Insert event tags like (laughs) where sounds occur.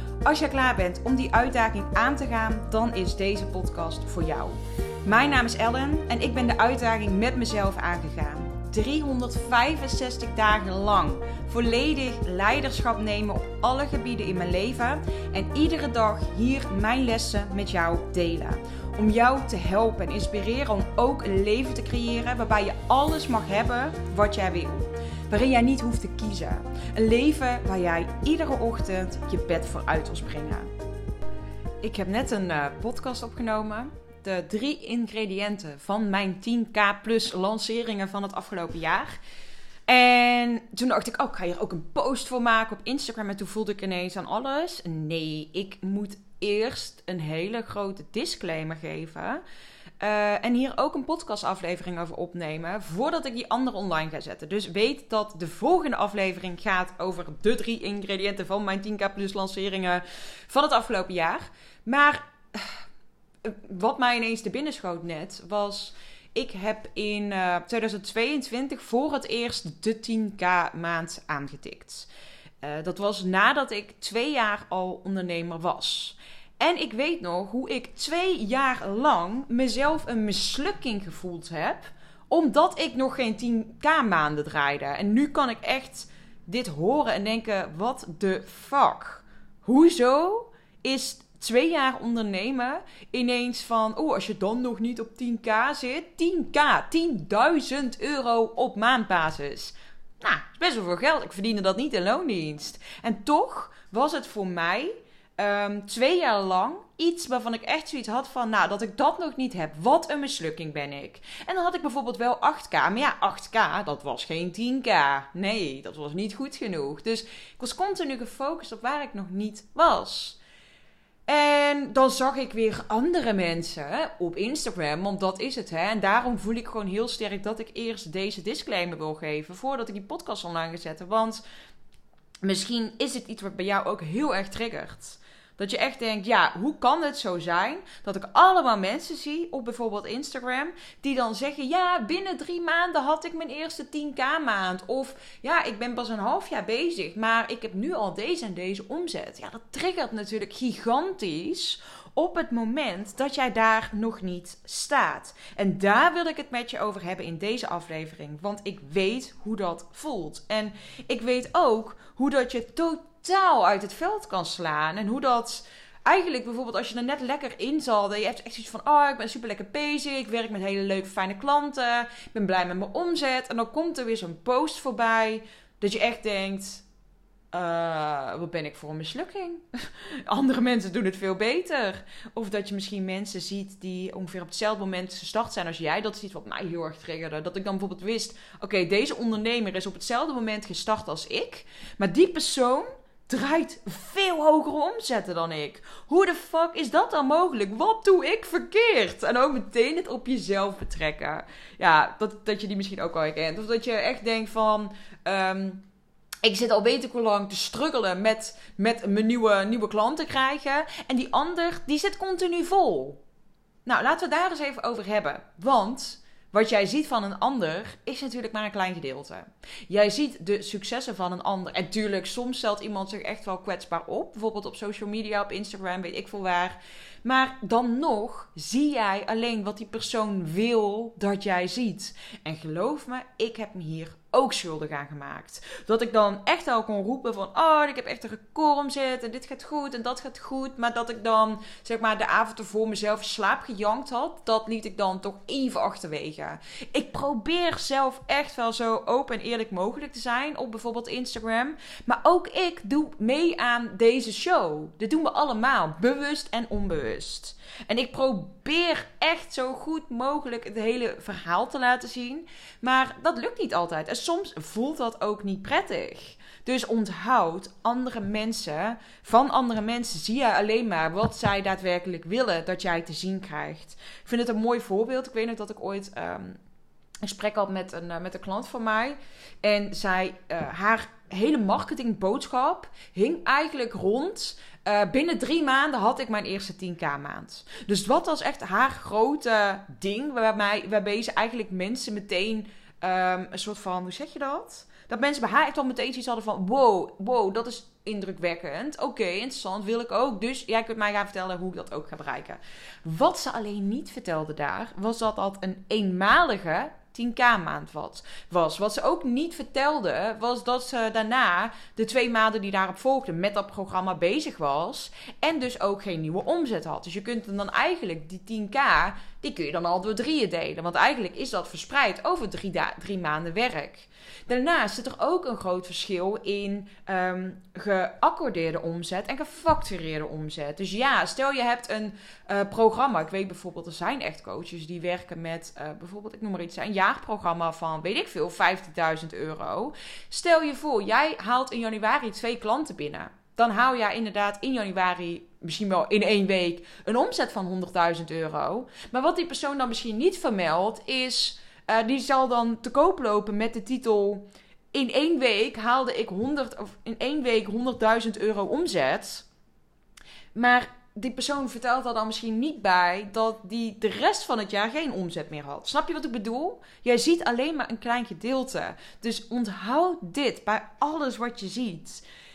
Als je klaar bent om die uitdaging aan te gaan, dan is deze podcast voor jou. Mijn naam is Ellen en ik ben de uitdaging met mezelf aangegaan. 365 dagen lang volledig leiderschap nemen op alle gebieden in mijn leven en iedere dag hier mijn lessen met jou delen. Om jou te helpen en inspireren om ook een leven te creëren waarbij je alles mag hebben wat jij wil waarin jij niet hoeft te kiezen. Een leven waar jij iedere ochtend je bed voor uit wil springen. Ik heb net een uh, podcast opgenomen. De drie ingrediënten van mijn 10k plus lanceringen van het afgelopen jaar. En toen dacht ik, oh, ik ga hier ook een post voor maken op Instagram. En toen voelde ik ineens aan alles. Nee, ik moet eerst een hele grote disclaimer geven. Uh, en hier ook een podcastaflevering over opnemen voordat ik die andere online ga zetten. Dus weet dat de volgende aflevering gaat over de drie ingrediënten van mijn 10k plus lanceringen van het afgelopen jaar. Maar uh, wat mij ineens te binnen schoot net was... Ik heb in uh, eh, 2022 voor het eerst de 10k maand aangetikt. dat was nadat ik twee jaar al ondernemer was. En ik weet nog hoe ik twee jaar lang mezelf een mislukking gevoeld heb. Omdat ik nog geen 10k maanden draaide. En nu kan ik echt dit horen en denken: wat de fuck? Hoezo is twee jaar ondernemen ineens van: oh, als je dan nog niet op 10k zit, 10k, 10.000 euro op maandbasis. Nou, best wel veel geld. Ik verdiende dat niet in loondienst. En toch was het voor mij um, twee jaar lang iets waarvan ik echt zoiets had van, nou, dat ik dat nog niet heb. Wat een mislukking ben ik. En dan had ik bijvoorbeeld wel 8k. Maar ja, 8k, dat was geen 10k. Nee, dat was niet goed genoeg. Dus ik was continu gefocust op waar ik nog niet was. En dan zag ik weer andere mensen op Instagram, want dat is het. Hè? En daarom voel ik gewoon heel sterk dat ik eerst deze disclaimer wil geven voordat ik die podcast online ga zetten. Want misschien is het iets wat bij jou ook heel erg triggert. Dat je echt denkt, ja, hoe kan het zo zijn dat ik allemaal mensen zie op bijvoorbeeld Instagram die dan zeggen, ja, binnen drie maanden had ik mijn eerste 10k maand. Of ja, ik ben pas een half jaar bezig, maar ik heb nu al deze en deze omzet. Ja, dat triggert natuurlijk gigantisch op het moment dat jij daar nog niet staat. En daar wil ik het met je over hebben in deze aflevering. Want ik weet hoe dat voelt. En ik weet ook hoe dat je totaal uit het veld kan slaan. En hoe dat eigenlijk bijvoorbeeld als je er net lekker in zal. Je hebt echt zoiets van, oh, ik ben super lekker bezig. Ik werk met hele leuke, fijne klanten. Ik ben blij met mijn omzet. En dan komt er weer zo'n post voorbij. Dat je echt denkt, uh, wat ben ik voor een mislukking? (laughs) Andere mensen doen het veel beter. Of dat je misschien mensen ziet die ongeveer op hetzelfde moment gestart zijn als jij. Dat is iets wat mij heel erg triggerde. Dat ik dan bijvoorbeeld wist: oké, deze ondernemer is op hetzelfde moment gestart als ik. Maar die persoon draait veel hogere omzetten dan ik. Hoe de fuck is dat dan mogelijk? Wat doe ik verkeerd? En ook meteen het op jezelf betrekken. Ja, dat, dat je die misschien ook al herkent. Of dat je echt denkt van... Um, ik zit al weet ik hoe lang te struggelen met, met mijn nieuwe, nieuwe klanten krijgen. En die ander, die zit continu vol. Nou, laten we daar eens even over hebben. Want wat jij ziet van een ander is natuurlijk maar een klein gedeelte. Jij ziet de successen van een ander. En tuurlijk, soms stelt iemand zich echt wel kwetsbaar op. Bijvoorbeeld op social media, op Instagram, weet ik veel waar. Maar dan nog zie jij alleen wat die persoon wil dat jij ziet. En geloof me, ik heb me hier ook schuldig aan gemaakt. Dat ik dan echt al kon roepen van... Oh, ik heb echt een record zitten en dit gaat goed en dat gaat goed. Maar dat ik dan, zeg maar, de avond ervoor mezelf slaap gejankt had... dat liet ik dan toch even achterwege. Ik probeer zelf echt wel zo open en eerlijk mogelijk te zijn op bijvoorbeeld Instagram. Maar ook ik doe mee aan deze show. Dit doen we allemaal, bewust en onbewust. En ik probeer echt zo goed mogelijk het hele verhaal te laten zien. Maar dat lukt niet altijd. Soms voelt dat ook niet prettig. Dus onthoud, andere mensen, van andere mensen zie je alleen maar wat zij daadwerkelijk willen dat jij te zien krijgt. Ik vind het een mooi voorbeeld. Ik weet nog dat ik ooit um, een gesprek had met een, uh, met een klant van mij. En zij, uh, haar hele marketingboodschap hing eigenlijk rond. Uh, binnen drie maanden had ik mijn eerste 10k maand. Dus wat was echt haar grote ding waarbij, waarbij ze eigenlijk mensen meteen um, een soort van, hoe zeg je dat? Dat mensen bij haar echt al meteen iets hadden van: wow, wow, dat is indrukwekkend. Oké, interessant, wil ik ook. Dus jij kunt mij gaan vertellen hoe ik dat ook ga bereiken. Wat ze alleen niet vertelde daar, was dat dat een eenmalige 10k maand was. Wat ze ook niet vertelde, was dat ze daarna de twee maanden die daarop volgden met dat programma bezig was. En dus ook geen nieuwe omzet had. Dus je kunt dan eigenlijk die 10k, die kun je dan al door drieën delen. Want eigenlijk is dat verspreid over drie, drie maanden werk. Daarnaast zit er ook een groot verschil in um, geaccordeerde omzet en gefactureerde omzet. Dus ja, stel je hebt een uh, programma. Ik weet bijvoorbeeld, er zijn echt coaches die werken met uh, bijvoorbeeld, ik noem maar iets, een jaarprogramma van weet ik veel, 15.000 euro. Stel je voor, jij haalt in januari twee klanten binnen. Dan haal je inderdaad in januari misschien wel in één week een omzet van 100.000 euro. Maar wat die persoon dan misschien niet vermeldt, is uh, die zal dan te koop lopen met de titel. In één week haalde ik 100, of in één week 100.000 euro omzet. Maar die persoon vertelt er dan misschien niet bij dat die de rest van het jaar geen omzet meer had. Snap je wat ik bedoel? Jij ziet alleen maar een klein gedeelte. Dus onthoud dit bij alles wat je ziet.